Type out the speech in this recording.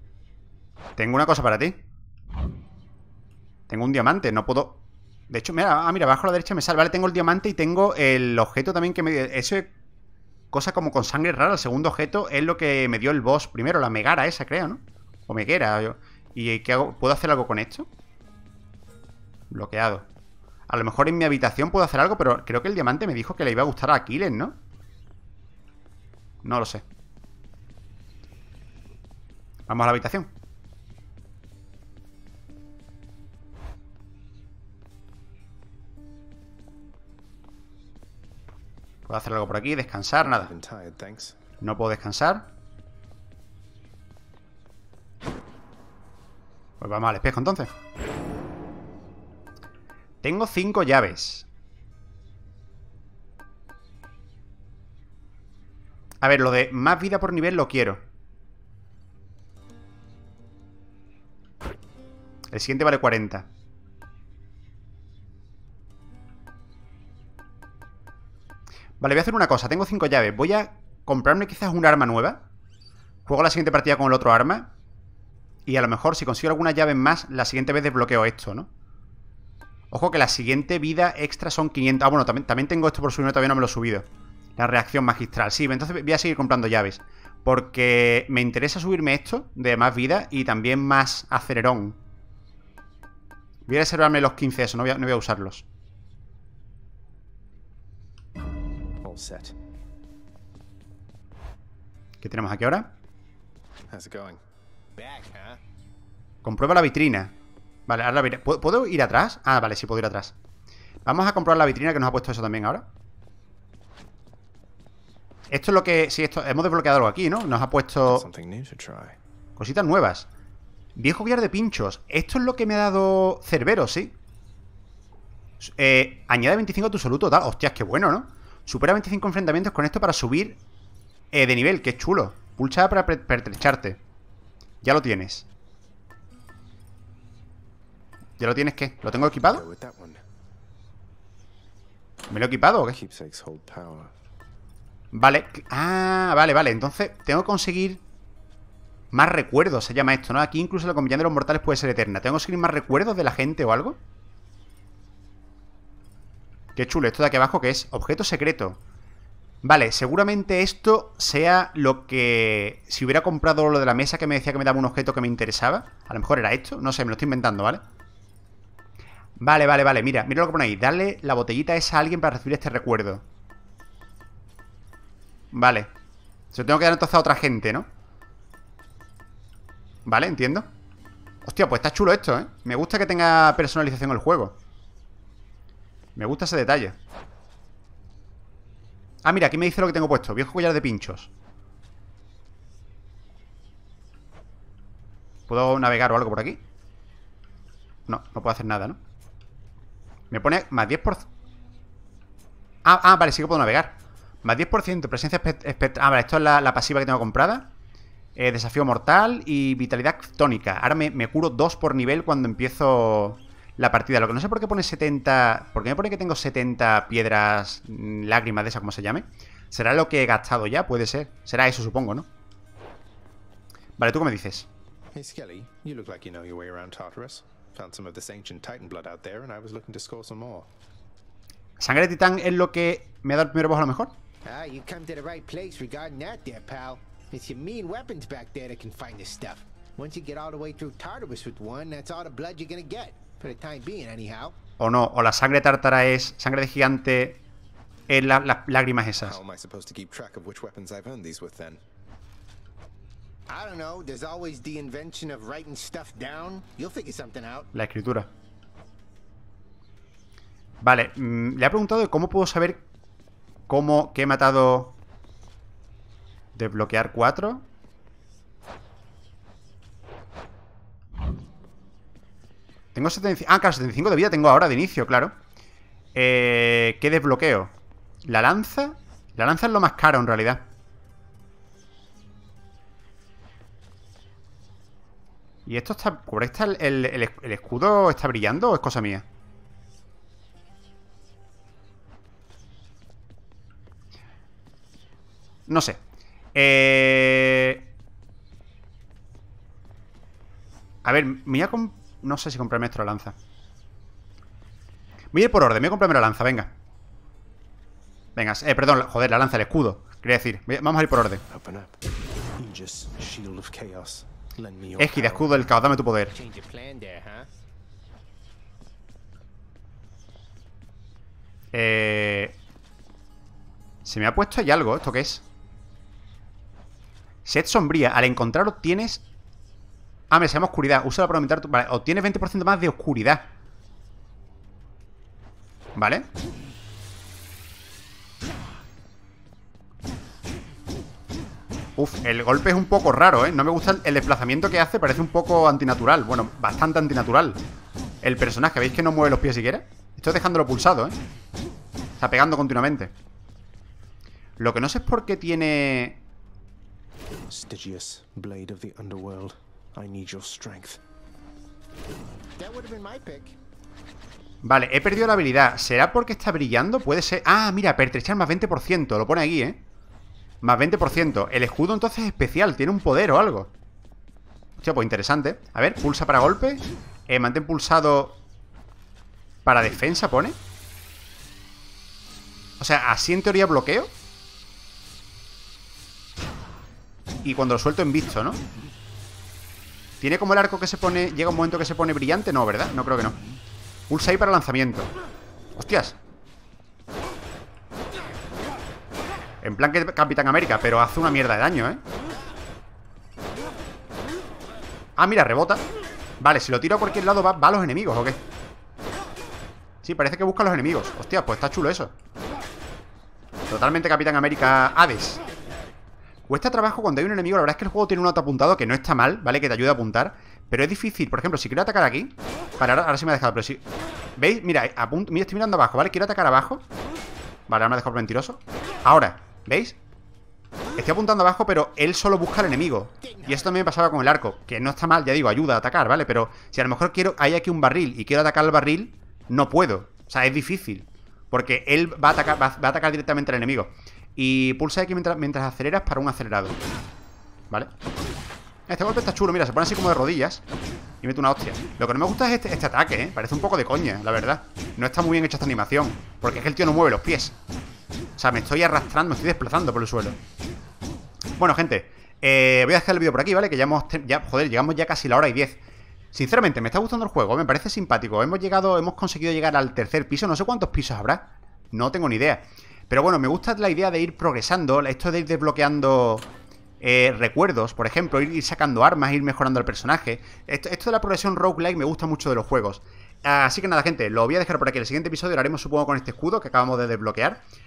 Tengo una cosa para ti. Tengo un diamante, no puedo... De hecho, mira, ah, mira, abajo a la derecha me sale. Vale, tengo el diamante y tengo el objeto también que me... Eso es cosa como con sangre rara. El segundo objeto es lo que me dio el boss primero, la megara esa, creo, ¿no? O meguera. yo- ¿Y qué hago? ¿Puedo hacer algo con esto? Bloqueado. A lo mejor en mi habitación puedo hacer algo, pero creo que el diamante me dijo que le iba a gustar a Aquiles, ¿no? No lo sé. Vamos a la habitación. Puedo hacer algo por aquí, descansar, nada. No puedo descansar. Pues vamos al espejo entonces. Tengo cinco llaves. A ver, lo de más vida por nivel lo quiero. El siguiente vale 40. Vale, voy a hacer una cosa. Tengo cinco llaves. Voy a comprarme quizás un arma nueva. Juego la siguiente partida con el otro arma. Y a lo mejor si consigo alguna llave más, la siguiente vez desbloqueo esto, ¿no? Ojo que la siguiente vida extra son 500. Ah, bueno, también, también tengo esto por subir, todavía no me lo he subido. La reacción magistral. Sí, entonces voy a seguir comprando llaves. Porque me interesa subirme esto de más vida y también más acelerón. Voy a reservarme los 15 eso, no no voy a usarlos. Set. ¿Qué tenemos aquí ahora? How's it going? Back, huh? Comprueba la vitrina. Vale, ahora la vitrina. ¿Puedo, puedo ir atrás? Ah, vale, sí puedo ir atrás. Vamos a comprobar la vitrina que nos ha puesto eso también ahora. Esto es lo que... Sí, esto... Hemos desbloqueado algo aquí, ¿no? Nos ha puesto cositas nuevas. Viejo collar de pinchos. Esto es lo que me ha dado Cerbero, ¿sí? Eh, añade 25 a tu salud total. Hostias, qué bueno, ¿no? Supera 25 enfrentamientos con esto para subir eh, de nivel. Qué chulo. Pulsa para pertrecharte. Ya lo tienes. ¿Ya lo tienes qué? ¿Lo tengo Go equipado? ¿Me lo he equipado o qué? Vale. Ah, vale, vale. Entonces, tengo que conseguir más recuerdos, se llama esto, ¿no? Aquí incluso la combinación de los mortales puede ser eterna. ¿Tengo que conseguir más recuerdos de la gente o algo? Qué chulo. Esto de aquí abajo que es objeto secreto. Vale, seguramente esto sea lo que... Si hubiera comprado lo de la mesa que me decía que me daba un objeto que me interesaba. A lo mejor era esto. No sé, me lo estoy inventando, ¿vale? Vale, vale, vale. Mira, mira lo que pone ahí. Darle la botellita esa a alguien para recibir este recuerdo. Vale. Se lo tengo que dar entonces a otra gente, ¿no? Vale, entiendo. Hostia, pues está chulo esto, ¿eh? Me gusta que tenga personalización el juego. Me gusta ese detalle. Ah, mira, aquí me dice lo que tengo puesto. Viejo collar de pinchos. ¿Puedo navegar o algo por aquí? No, no puedo hacer nada, ¿no? Me pone más 10%. Ah, ah, vale, sí que puedo navegar. Más 10%, presencia espectral. Ah, vale, esto es la, pasiva que tengo comprada. Eh, desafío mortal y vitalidad tónica. Ahora me, me curo 2 por nivel cuando empiezo la partida. Lo que no sé por qué pone 70... ¿Por qué me pone que tengo 70 piedras mm, lágrimas de esas, como se llame? ¿Será lo que he gastado ya? Puede ser. Será eso, supongo, ¿no? Vale, ¿tú qué me dices? Hey, Skelly, you look like you know your way around Tartarus. Found some of this ancient Titan blood out there, and I was looking to score some more. ¿Sangre de titán es lo que me ha dado el primer boss a lo mejor? Ah, you come to the right place regarding that there, pal. It's your mean weapons back there that can find this stuff. Once you get all the way through Tartarus with one, that's all the blood you're gonna get. For the time being, anyhow. ¿O no? ¿O la sangre tártara es... Sangre de gigante es la- las lágrimas esas? How am I supposed to keep track of which weapons I've earned these with then? I don't know. There's always the invention of writing stuff down. You'll figure something out. La escritura. Vale, mm, le ha preguntado de cómo puedo saber cómo que he matado... Desbloquear 4. Tengo 75... Ah, claro, 75 de vida tengo ahora de inicio, claro. Eh, ¿Qué desbloqueo? La lanza. La lanza es lo más caro en realidad. ¿Y esto está... ¿Por esta el, el- el- escudo está brillando o es cosa mía? No sé. Eh... A ver, me voy a comp- No sé si comprarme esto la lanza. Voy a ir por orden, me voy a comprarme la lanza, venga. Venga, eh, perdón, joder, la lanza, el escudo. Quería decir, voy- vamos a ir por orden. Power. escudo del caos, dame tu poder. Eh... Se me ha puesto ahí algo, ¿esto qué es? Set sombría, al encontrarlo tienes... Ah, me se llama oscuridad, úsala para aumentar tu... Vale, obtienes 20% más de oscuridad ¿Vale? Uf, el golpe es un poco raro, ¿eh? No me gusta el, desplazamiento que hace, parece un poco antinatural Bueno, bastante antinatural El personaje, ¿veis que no mueve los pies siquiera? Estoy dejándolo pulsado, ¿eh? Está pegando continuamente Lo que no sé es por qué tiene... Stygius, blade of the underworld. I need your strength. That would have been my pick. Vale, he perdido la habilidad ¿Será porque está brillando? Puede ser... Ah, mira, pertrechar más 20% Lo pone aquí, ¿eh? Más 20% El escudo entonces es especial Tiene un poder o algo Hostia, pues interesante A ver, pulsa para golpe eh, Mantén pulsado Para defensa, pone O sea, así en teoría bloqueo Y cuando lo suelto en visto, ¿no? ¿Tiene como el arco que se pone... Llega un momento que se pone brillante? No, ¿verdad? No creo que no Pulsa ahí para lanzamiento Hostias En plan que Capitán América Pero hace una mierda de daño, ¿eh? Ah, mira, rebota Vale, si lo tiro a cualquier lado va, va a los enemigos, ¿o qué? Sí, parece que busca a los enemigos Hostia, pues está chulo eso Totalmente Capitán América Hades Cuesta trabajo cuando hay un enemigo La verdad es que el juego tiene un auto apuntado Que no está mal, ¿vale? Que te ayuda a apuntar Pero es difícil Por ejemplo, si quiero atacar aquí Para, ahora, sí me ha dejado Pero si... ¿Veis? Mira, apunto, mira, estoy mirando abajo, ¿vale? Quiero atacar abajo Vale, ahora me ha dejado mentiroso Ahora, ¿veis? Estoy apuntando abajo, pero él solo busca al enemigo Y eso también me pasaba con el arco Que no está mal, ya digo, ayuda a atacar, ¿vale? Pero si a lo mejor quiero hay aquí un barril Y quiero atacar al barril, no puedo O sea, es difícil Porque él va, va a atacar directamente al enemigo Y pulsa aquí mientras, mientras aceleras para un acelerado. ¿Vale? Este golpe está chulo, mira, se pone así como de rodillas Y mete una hostia. Lo que no me gusta es este, este ataque, ¿eh? Parece un poco de coña, la verdad. No está muy bien hecha esta animación Porque es que el tío no mueve los pies. O sea, me estoy arrastrando, me estoy desplazando por el suelo. Bueno, gente eh, Voy a dejar el vídeo por aquí, ¿vale? Que ya hemos... Ya, joder, llegamos ya casi la hora y diez. Sinceramente, me está gustando el juego, me parece simpático. Hemos llegado, hemos conseguido llegar al tercer piso No sé cuántos pisos habrá. No tengo ni idea Pero bueno, me gusta la idea de ir progresando Esto de ir desbloqueando eh, recuerdos, por ejemplo, ir, sacando armas, ir mejorando al personaje. Esto, esto de la progresión roguelike me gusta mucho de los juegos. Así que nada, gente, lo voy a dejar por aquí. El siguiente episodio lo haremos, supongo, con este escudo que acabamos de desbloquear.